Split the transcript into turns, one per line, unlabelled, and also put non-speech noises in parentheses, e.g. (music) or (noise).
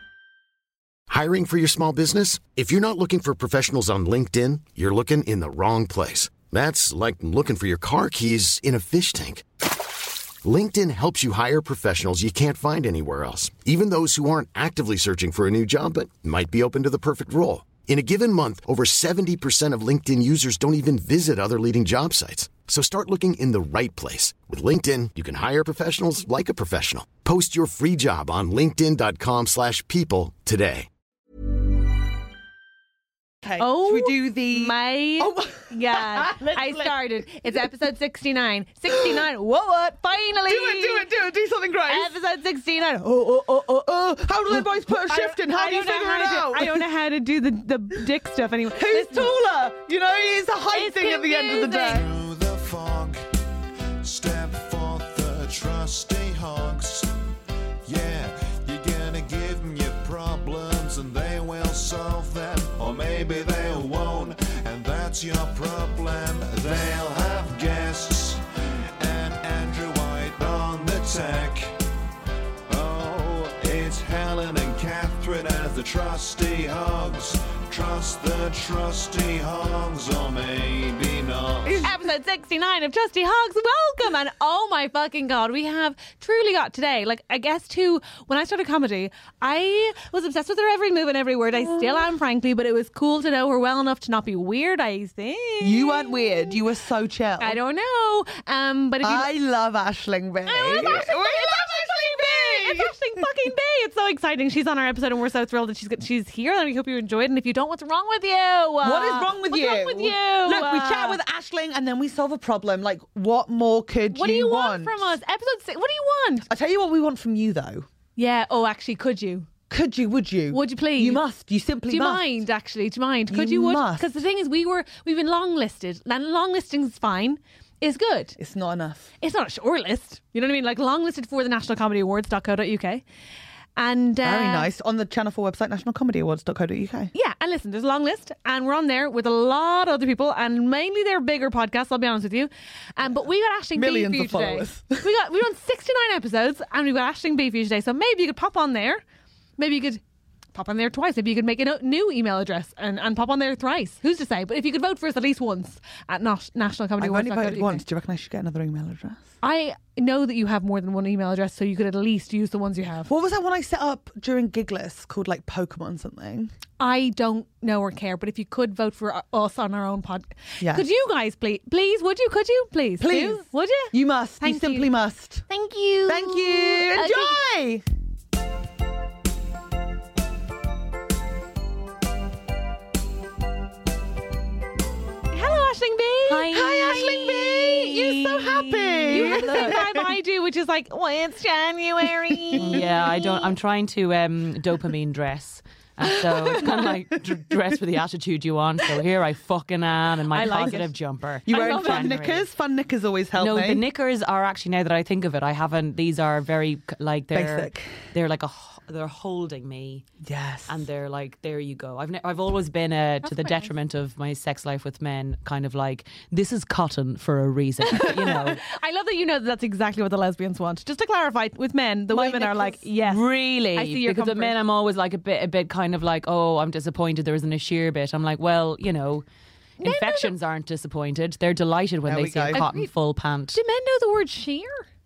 Hiring for your small business? If you're not looking for professionals on LinkedIn, you're looking in the wrong place. That's like looking for your car keys in a fish tank. LinkedIn helps you hire professionals you can't find anywhere else, even those who aren't actively searching for a new job but might be open to the perfect role. In a given month, over 70% of LinkedIn users don't even visit other leading job sites. So start looking in the right place. With LinkedIn, you can hire professionals like a professional. Post your free job on linkedin.com slash people today.
Okay.
Oh,
should we do the
my
Oh.
(laughs) yeah.
(laughs) Let's
I
play.
started.
(laughs)
It's episode 69. (gasps) 69. What? What? uh, Finally.
Do it, do it, do it, do something great.
Episode 69. Oh,
oh, oh, oh, oh, oh. How do
(gasps)
the boys put a
I
shift in?
don't-
How
I
do you
don't know
figure
how
it
to do-
out?
I don't know how to do the, the dick stuff anyway.
(laughs) Who's
Listen,
taller? You know, it's a height
It's
thing at the end of the day.
confusing.
Through the fog, step forth the trusty hogs. Yeah, you're gonna give 'em your problems and they will solve them, or maybe they won't, and that's your problem. They'll have guests and Andrew White on the tech. Oh, it's Helen and Catherine as the trusty hogs. Trust the trusty hogs, or maybe not.
Episode 69 of Trusty Hogs. Welcome. And oh my fucking God, we have truly got today, like, I guess, who, when I started comedy, I was obsessed with her every move and every word. I still
Oh.
am, frankly, but it was cool to know her well enough to not be weird, I think.
You weren't weird. You were so chill.
I don't know. Um, but if you.
I love Ashling Bay.
I love Ashling Bay. It's Ashling Bay. It's Ashling fucking Bay. It's so exciting. She's on our episode, and we're so thrilled that she's got, she's here. And we hope you enjoyed. And if you don't, what's wrong with you?
What is wrong with
what's
you?
What's wrong with you?
Look, we chat
Uh,
with Ashling and then we solve a problem. Like, what more could
What do
you,
you want? from us? Episode six. What do you want?
I tell you what we want from you, though.
Yeah. Oh, actually, could you?
Could you? Would you?
Would you please?
You must. You simply
Do you
must.
mind? Actually, do you mind? Could
You
you?
must.
Because the thing is, we were we've been long listed, and long listing is fine. It's good.
It's not enough.
It's not a short list. You know what I mean? Like long listed for the National Comedy Awards.co.uk. And uh,
Very nice. On the Channel 4 website, nationalcomedyawards.co.uk.
Yeah, and listen, there's a long list, and we're on there with a lot of other people, and mainly their bigger podcasts. I'll be honest with you, um, but we got Ashling
Millions
B for you
of
today.
followers.
(laughs) We got we are on 69 episodes, and we got Ashling B for you today. So maybe you could pop on there, maybe you could pop on there twice, maybe you could make a new email address and, and pop on there thrice. Who's to say? But if you could vote for us at least once at Nash- National Comedy
I've
Awards,
only voted once. Do you reckon I should get another email address?
I know that you have more than one email address, so you could at least use the ones you have.
What was that one I set up during Gigless called like Pokemon something?
I don't know or care, but if you could vote for us on our own podcast,
Yeah.
could you guys please, please, would you, could you, please,
Please.
do? would you?
You must.
Thank
you simply must.
Thank you.
Thank you.
Okay.
Enjoy.
Hello, Ashling B.
Hi.
Hi, Ashling B. You're so happy.
You have the same
(laughs)
vibe I do, which is like, well, it's January.
yeah, I don't. I'm trying to um, dopamine dress. And so it's kind of like dr- dress with the attitude you want. So here I fucking am in my
I like
positive
it.
jumper.
you
I
wearing
love
fun
it.
knickers? Fun knickers always help
No,
me.
the knickers are actually now that I think of it, I haven't. These are very c- like they're
Basic.
they're like a h- they're holding me,
yes.
and they're like there you go. I've ne- I've always been a, to the detriment of my sex life with men, kind of like this is cotton for a reason, you know.
(laughs) I love that you know that that's exactly what the lesbians want. Just to clarify, with men, the women are like, yes.
Really?
I see your
because
comfort.
the men I'm always like a bit a bit kind of like, oh, I'm disappointed there isn't a sheer bit. I'm like, well, you know, infections aren't disappointed. They're delighted when
There
they
we
see
go.
a cotton
Agreed.
full pant.
Do men know the word sheer?